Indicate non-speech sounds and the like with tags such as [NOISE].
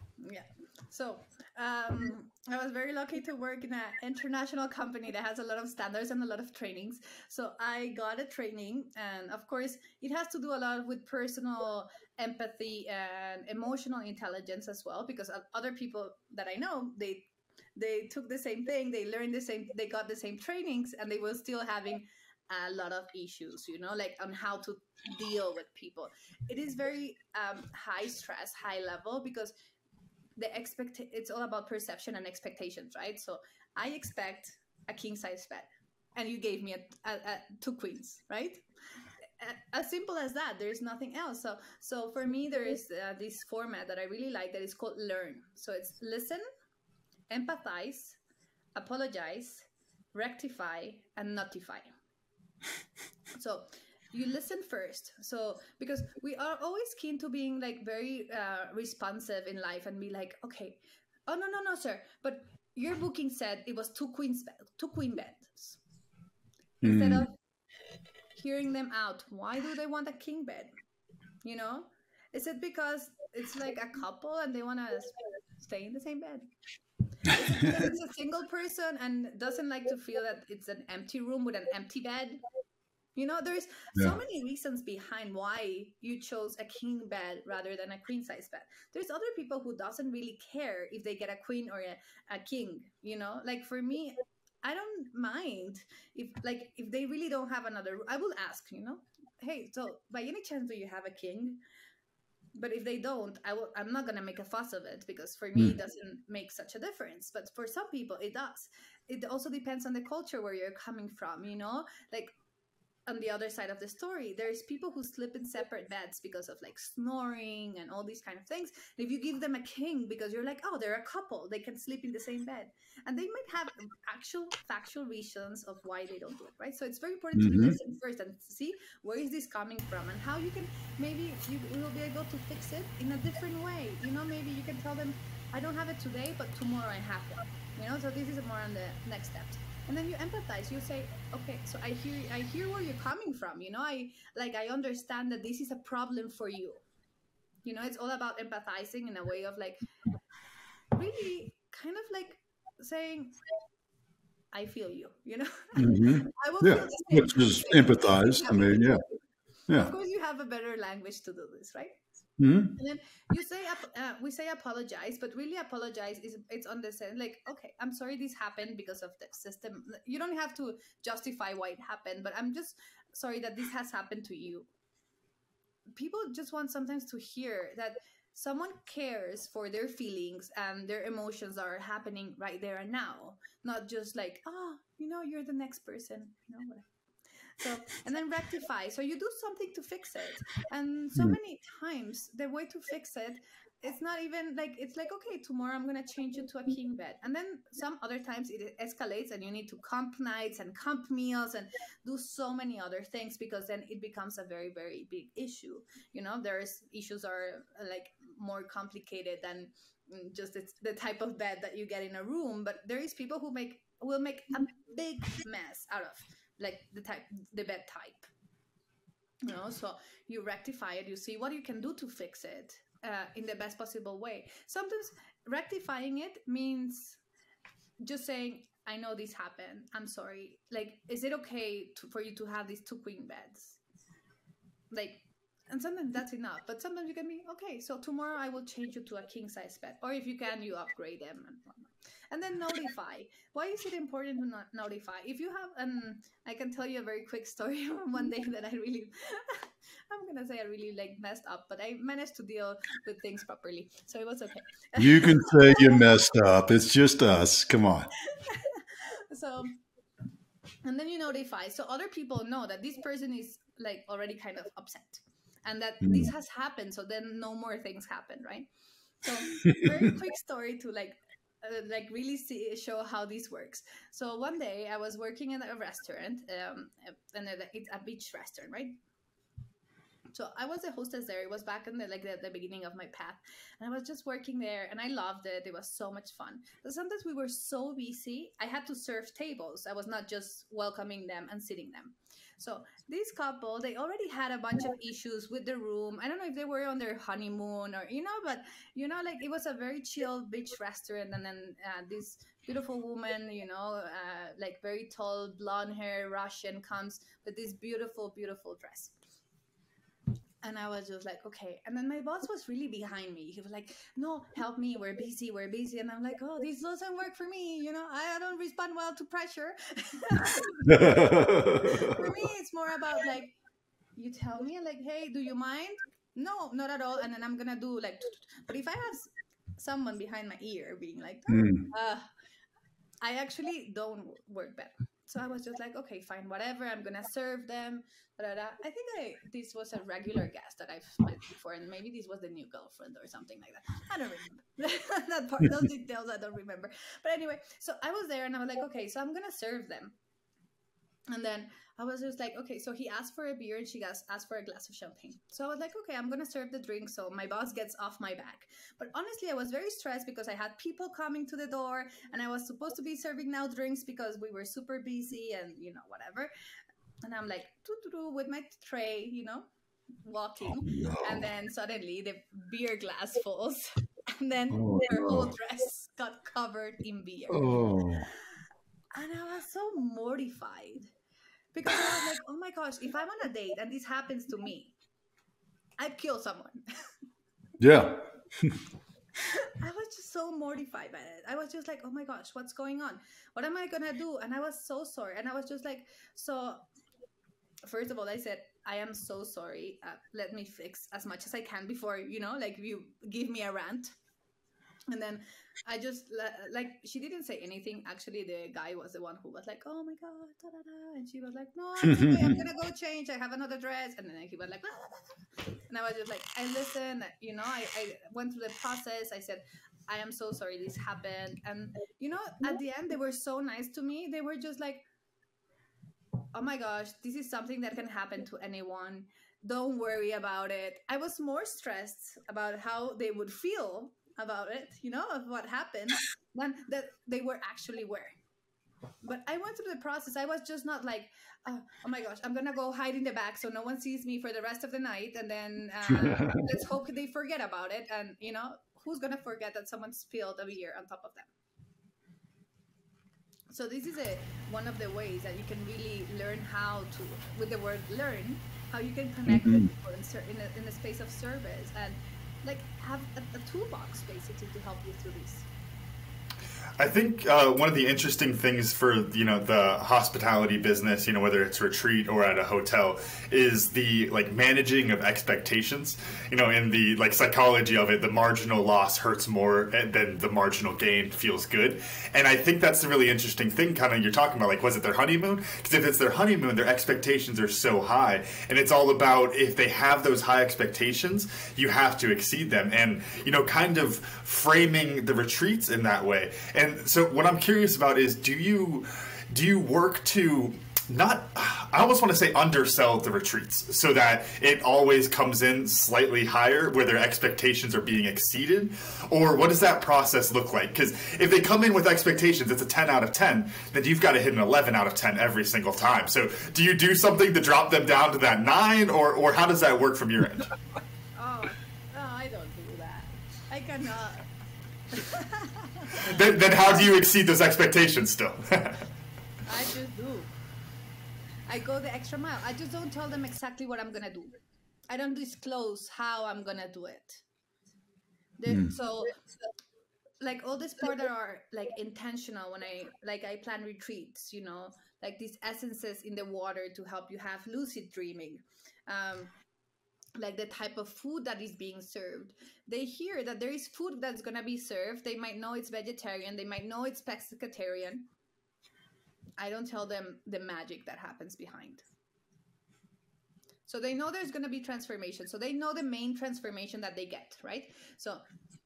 Yeah. So. Um, I was very lucky to work in an international company that has a lot of standards and a lot of trainings. So I got a training, and of course, it has to do a lot with personal empathy and emotional intelligence as well. Because other people that I know, they they took the same thing they learned the same they got the same trainings and they were still having a lot of issues you know like on how to deal with people. It is very um, high stress high level because the expect it's all about perception and expectations right? So i expect a king size bed and you gave me a, a, a two queens right? As simple as that there's nothing else. So so for me there is uh, this format that i really like that is called learn. So it's listen empathize, apologize, rectify, and notify. so you listen first. So because we are always keen to being like very uh, responsive in life and be like, okay, oh no no no sir, but your booking said it was two queens two queen beds. Instead Mm. of hearing them out, why do they want a king bed? You know, is it because it's like a couple and they want to stay in the same bed? [LAUGHS] It's a single person and doesn't like to feel that it's an empty room with an empty bed. You know, there's Yeah. so many reasons behind why you chose a king bed rather than a queen size bed. There's other people who doesn't really care if they get a queen or a, a king. You know, like for me, I don't mind if like if they really don't have another. I will ask. You know, hey, so by any chance do you have a king? But if they don't, I will. I'm not gonna make a fuss of it because for me, hmm. it doesn't make such a difference. But for some people, it does. It also depends on the culture where you're coming from. You know, like on the other side of the story, there's people who sleep in separate beds because of like snoring and all these kind of things. And if you give them a king because you're like, oh, they're a couple, they can sleep in the same bed, and they might have actual factual reasons of why they don't do it, right? So it's very important Mhm. to listen first and see where is this coming from and how you can maybe you will be able to fix it in a different way. You know, maybe you can tell them, I don't have it today, but tomorrow I have one. You know, so this is more on the next steps and then you empathize you say okay so i hear i hear where you're coming from you know i like i understand that this is a problem for you you know it's all about empathizing in a way of like really kind of like saying i feel you you know Mhm. [LAUGHS] i will Yeah, feel the same which is empathize. I mean, yeah, [LAUGHS] yeah. of course you have a better language to do this right Mhm. and then you say uh, we say apologize but really apologize is it's on the sense like okay i'm sorry this happened because of the system. You don't have to justify why it happened but i'm just sorry that this has happened to you. People just want sometimes to hear that someone cares for their feelings and their emotions are happening right there and now not just like oh you know you're the next person you know whatever so [LAUGHS] and then rectify. So you do something to fix it. And so Hmm. many times the way to fix it it's not even like it's like okay tomorrow i'm gonna change you to a king bed. And then some other times it escalates and you need to comp nights and comp meals and do so many other things because then it becomes a very very big issue. You know there's issues are uh, like more complicated than mm, just it's the type of bed that you get in a room. But there is people who make will make a big mess out of like the type the bed type. You know so you rectify it you see what you can do to fix it uh, in the best possible way. Sometimes rectifying it means just saying i know this happened. I'm sorry. Like is it okay to, for you to have these two queen beds? Like and sometimes that's enough but sometimes you can be okay so tomorrow i will change you to a king size bed or if you can you upgrade them and whatnot and then notify why is it important to not notify if you have um i can tell you a very quick story [LAUGHS] one day that i really [LAUGHS] i'm gonna say i really like messed up but i managed to deal with things properly so it was okay You can [LAUGHS] say you messed up. It's just us. Come on. so and then you notify so other people know that this person is like already kind of upset and that Mm. this has happened so then no more things happen right so very quick story to like uh, like really see show how this works so one day i was working in a restaurant um and it's a beach restaurant right so I was a hostess there. It was back in the like the, the beginning of my path, and I was just working there, and I loved it. It was so much fun. But sometimes we were so busy, I had to serve tables. I was not just welcoming them and sitting them. So this couple, they already had a bunch of issues with the room. I don't know if they were on their honeymoon or you know, but you know, like it was a very chill beach restaurant, and then uh, this beautiful woman, you know, uh, like very tall, blonde hair Russian comes with this beautiful, beautiful dress and I was just like, okay. And then my boss was really behind me. He was like, no, help me. We're busy. We're busy. And I'm like, oh, this doesn't work for me. You know, I don't respond well to pressure. [LAUGHS] for me, it's more about like, you tell me, like, hey, do you mind? No, not at all. And then I'm going to do like, but if I have someone behind my ear being like, Mm. uh, I actually don't work better. So I was just like, okay, fine, whatever. I'm gonna serve them. Da, da, da. I think I this was a regular guest that I've met before, and maybe this was the new girlfriend or something like that. I don't remember [LAUGHS] that part, those [LAUGHS] details. I don't remember. But anyway, so I was there, and I was like, okay, so I'm gonna serve them. And then I was just like, okay, so he asked for a beer and she asked for a glass of champagne. So I was like, okay, I'm gonna serve the drink so my boss gets off my back. But honestly, I was very stressed because I had people coming to the door and I was supposed to be serving now drinks because we were super busy and you know, whatever. And I'm like, with my tray, you know, walking. Oh, no. And then suddenly the beer glass falls. [LAUGHS] And then oh, her no. whole dress got covered in beer. Oh. And I was so mortified because I was like, oh my gosh, if I'm on a date and this happens to me, I'd kill someone. Yeah. [LAUGHS] I was just so mortified by it. I was just like, oh my gosh, what's going on? What am I gonna do? And I was so sorry. And I was just like, so first of all, I said, I am so sorry. Uh, let me fix as much as I can before, you know, like you give me a rant and then I just like she didn't say anything. Actually, the guy was the one who was like, "Oh my god," da, da, da. and she was like, "No, I'm, [LAUGHS] okay. I'm gonna go change. I have another dress." And then he was like, and I was just like, "I listen." You know, I, I went through the process. I said, "I am so sorry this happened," and you know, at the end, they were so nice to me. They were just like, "Oh my gosh, this is something that can happen to anyone." Don't worry about it. I was more stressed about how they would feel about it, you know, of what happened, [LAUGHS] than that they were actually were. But I went through the process. I was just not like, oh, oh, my gosh, I'm gonna go hide in the back so no one sees me for the rest of the night, and then uh, [LAUGHS] let's hope they forget about it. And you know, who's gonna forget that someone spilled a beer on top of them? So this is a one of the ways that you can really learn how to, with the word learn, how you can connect mm-hmm. with people in, in, a, in a space of service and like have a, a toolbox basically to help you through this. I think uh, one of the interesting things for you know the hospitality business, you know whether it's retreat or at a hotel, is the like managing of expectations. You know, in the like psychology of it, the marginal loss hurts more than the marginal gain feels good. And I think that's the really interesting thing. Kind of you're talking about like was it their honeymoon? Because if it's their honeymoon, their expectations are so high, and it's all about if they have those high expectations, you have to exceed them, and you know kind of framing the retreats in that way. And and so what I'm curious about is do you do you work to not I almost want to say undersell the retreats so that it always comes in slightly higher where their expectations are being exceeded? Or what does that process look like? Because if they come in with expectations it's a 10 out of 10 then you've got to hit an 11 out of 10 every single time. So do you do something to drop them down to that 9 or or how does that work from your end? Oh no I don't do that. I cannot [LAUGHS] then, then how do you exceed those expectations still? [LAUGHS] I just do. I go the extra mile. I just don't tell them exactly what I'm gonna do. I don't disclose how I'm gonna do it. mm. So, like all this part that are like intentional when I like I plan retreats, you know, like these essences in the water to help you have lucid dreaming. Um, like the type of food that is being served. They hear that there is food that's going to be served. They might know it's vegetarian, they might know it's pescatarian. I don't tell them the magic that happens behind. So they know there's going to be transformation. So they know the main transformation that they get, right? So